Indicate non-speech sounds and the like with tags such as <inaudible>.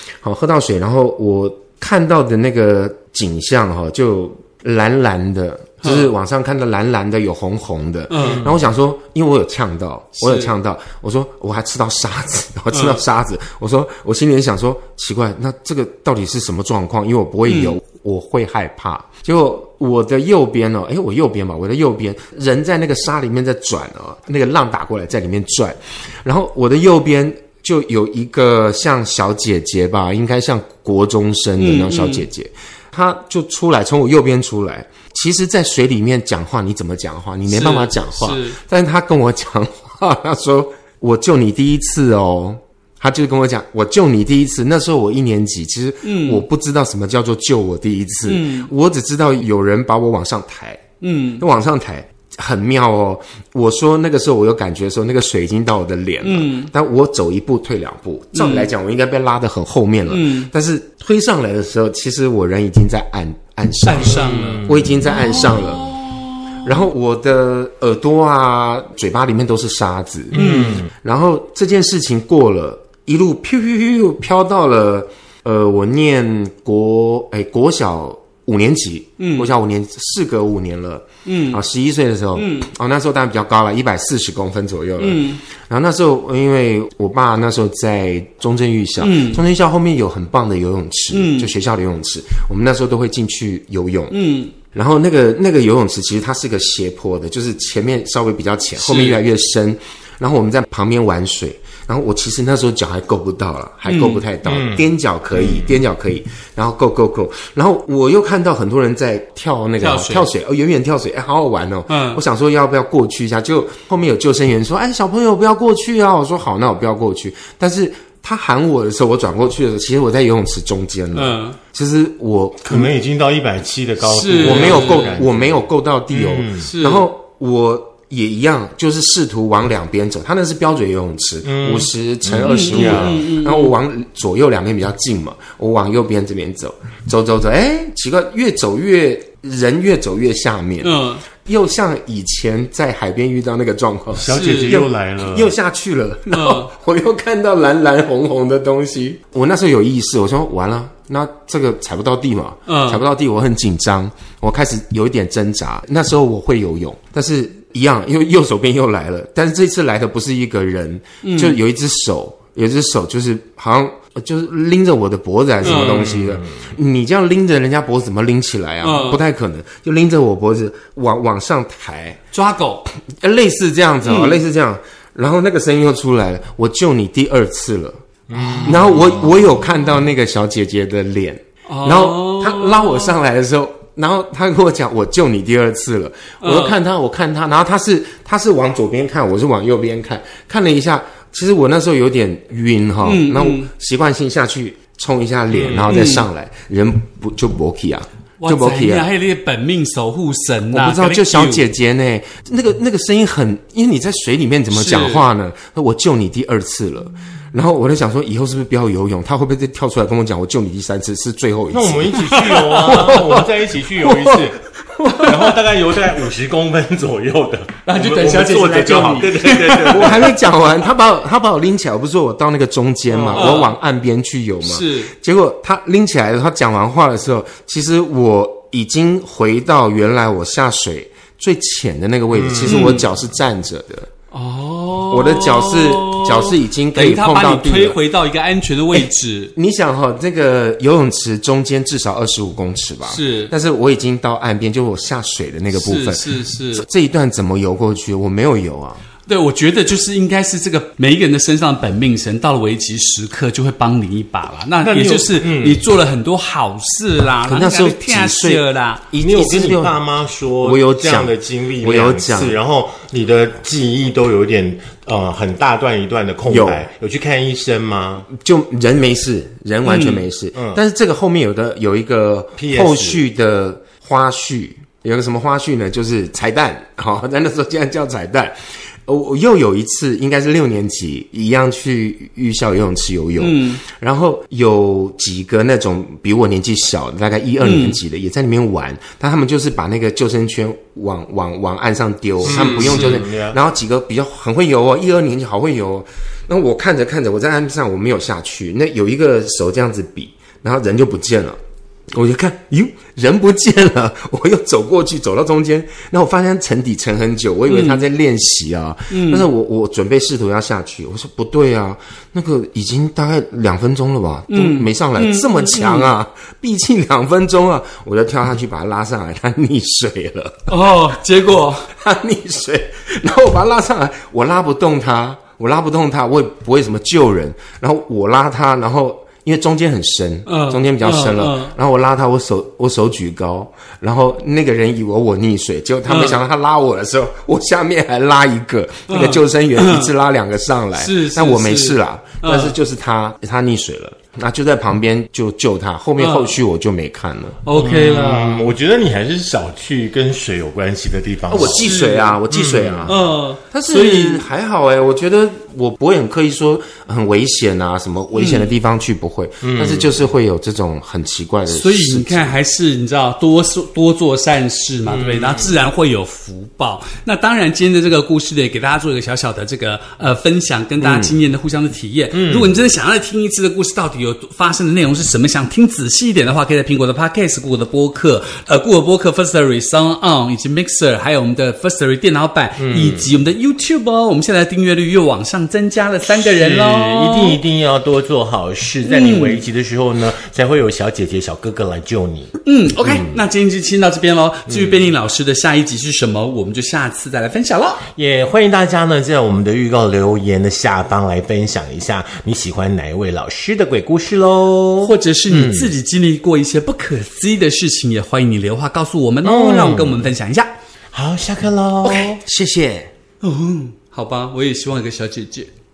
好喝到水，然后我看到的那个景象哈、就蓝蓝的，就是网上看到蓝蓝的有红红的，嗯，然后我想说，因为我有呛到，我有呛到，我说我还吃到沙子，我吃到沙子，我说我心里想说奇怪，那这个到底是什么状况？因为我不会游，我会害怕。结果我的右边哦，诶，我右边吧，我的右边人在那个沙里面在转哦，那个浪打过来在里面转，然后我的右边。就有一个像小姐姐吧，应该像国中生的那种小姐姐，她就出来，从我右边出来。其实，在水里面讲话，你怎么讲话？你没办法讲话。但是她跟我讲话，她说：“我救你第一次哦。”她就跟我讲：“我救你第一次。”那时候我一年级，其实我不知道什么叫做救我第一次，我只知道有人把我往上抬，嗯，往上抬。很妙哦！我说那个时候我有感觉的时候，那个水已经到我的脸了，嗯，但我走一步退两步，照理来讲我应该被拉得很后面了，嗯，但是推上来的时候，其实我人已经在岸岸上了，岸上了，我已经在岸上了。然后我的耳朵啊、嘴巴里面都是沙子，嗯。然后这件事情过了，一路飘飘飘飘到了呃，我念国哎国小五年级，嗯，国小五年事隔五年了，嗯。啊，十一岁的时候，嗯，哦那时候当然比较高了，一百四十公分左右了，嗯。然后那时候因为我爸那时候在中正预校，嗯，中正预校后面有很棒的游泳池，嗯，就学校的游泳池，我们那时候都会进去游泳，嗯。然后那个那个游泳池其实它是个斜坡的，就是前面稍微比较浅，后面越来越深。然后我们在旁边玩水，然后我其实那时候脚还够不到了，还够不太到，踮脚可以，踮脚可以，然后够够够。然后我又看到很多人在跳那个跳水跳水，哦，远远跳水，哎，好好玩哦。嗯我想说要不要过去一下，就后面有救生员说，哎，小朋友不要过去啊。我说好，那我不要过去。但是他喊我的时候，我转过去的时候，其实我在游泳池中间了。嗯，其实我可能已经到一百七的高度，是我没有够我没有够到地哦。是然后我也一样，就是试图往两边走。它那是标准游泳池，五十乘二十五，然后我往左右两边比较近嘛，我往右边这边走，走走走，哎，奇怪，越走越人越走越下面，嗯，又像以前在海边遇到那个状况，小姐姐又来了，又下去了，然后 <laughs> 我又看到蓝蓝红红的东西。我那时候有意识，我说完了，那这个踩不到地嘛，嗯。踩不到地，我很紧张，我开始有一点挣扎。那时候我会游泳，但是一样，因为右手边又来了，但是这次来的不是一个人，就有一只手，有一只手就是好像。就是拎着我的脖子还是什么东西的，你这样拎着人家脖子怎么拎起来啊？嗯。不太可能，就拎着我脖子往往上抬，抓狗，呃 <laughs> 类似这样子嗯。哦，类似这样。然后那个声音又出来了，我救你第二次了。然后我我有看到那个小姐姐的脸，哦。然后她拉我上来的时候，然后他跟我讲我救你第二次了。嗯我就看他，我看他，然后他是他是往左边看，我是往右边看，看了一下。其实我那时候有点晕哈，嗯然后习惯性下去冲一下脸，然后再上来，人不就不 k 啊，就不 k 啊。还有那些本命守护神呐、我不知道，给你就小姐姐呢，那个那个声音很，因为你在水里面怎么讲话呢？我救你第二次了，然后我在想说，以后是不是不要游泳？他会不会再跳出来跟我讲，我救你第三次是最后一次那？我们一起去游啊，<laughs> 我们再一起去游一次，然后大概游大概五十公分左右的，然后就等小姐坐着就好。来救你对对对对，我还没讲完，他把我他把我拎起来，我不是说我到那个中间嘛，嗯我往岸边去游嘛。是结果他拎起来了，他讲完话的时候，其实我已经回到原来我下水最浅的那个位置，其实我脚是站着的。哦，我的脚是脚是已经可以碰到地推。回到一个安全的位置，你想哈、这个游泳池中间至少二十五公尺吧？是但是我已经到岸边，就我下水的那个部分，是是是，这一段怎么游过去？我没有游啊。对，我觉得就是应该是这个每一个人的身上的本命神，到了危急时刻就会帮你一把啦。那也就是你做了很多好事啦，可那时候几岁了啦。一你有跟你爸妈说我有这样的经历我有讲然后你的记忆都有点呃很大段一段的空白，有去看医生吗？就人没事，人完全没事。嗯嗯但是这个后面有的有一个后续的花絮，有个什么花絮呢？就是彩蛋，好、在那时候竟然叫彩蛋。我我又有一次，应该是六年级，一样去预校游泳池游泳，嗯，然后有几个那种比我年纪小的，大概一二年级的，也在里面玩。但他们就是把那个救生圈往往往岸上丢，他们不用救生是然后几个比较很会游哦，一二年级好会游、哦。那我看着看着，我在岸上我没有下去，那有一个手这样子比，然后人就不见了。我就看，哟，人不见了，我又走过去，走到中间，然后我发现沉底沉很久，我以为他在练习啊，但是我我准备试图要下去，我说不对啊，那个已经大概两分钟了吧，都没上来，这么强啊，毕竟两分钟啊，我就跳下去把他拉上来，他溺水了。哦，结果 <laughs> 他溺水，然后我把他拉上来，我拉不动他，我拉不动他，我也不会什么救人，然后我拉他，然后因为中间很深，嗯中间比较深了，嗯嗯然后我拉他，我手我手举高，然后那个人以为我溺水，结果他没想到他拉我的时候，<laughs> 我下面还拉一个，那个救生员一次拉两个上来，是是但我没事啦，嗯但是就是他他溺水了，那就在旁边就救他，后面嗯后续我就没看了。OK 了。嗯，我觉得你还是少去跟水有关系的地方。哦我忌水啊，我忌水啊，嗯，但是所以还好哎、我觉得我不会很刻意说很危险啊，什么危险的地方去不会，但是就是会有这种很奇怪的事。所以你看，还是你知道多做多做善事嘛，对不对？然后自然会有福报。那当然，今天的这个故事呢，也给大家做一个小小的这个呃分享，跟大家经验的互相的体验。如果你真的想要再听一次的故事，到底有发生的内容是什么？想听仔细一点的话，可以在苹果的 Podcast、Google 的播客、呃 Google 播客、Firstory、Sound On 以及 Mixer，还有我们的 Firstory 电脑版，以及我们的 YouTube 哦。我们现在的订阅率又往上增加了三个人喽，一定一定要多做好事，在你危急的时候呢，才会有小姐姐、小哥哥来救你。嗯，OK，、那今天就先到这边喽。至于贝宁老师的下一集是什么，我们就下次再来分享喽。也欢迎大家呢，在我们的预告留言的下方来分享一下你喜欢哪一位老师的鬼故事喽。或者是你自己经历过一些不可思议的事情，也欢迎你留话告诉我们哦，让我跟我们分享一下。好，下课喽。OK，谢谢。哦，好吧，我也希望有个小姐姐。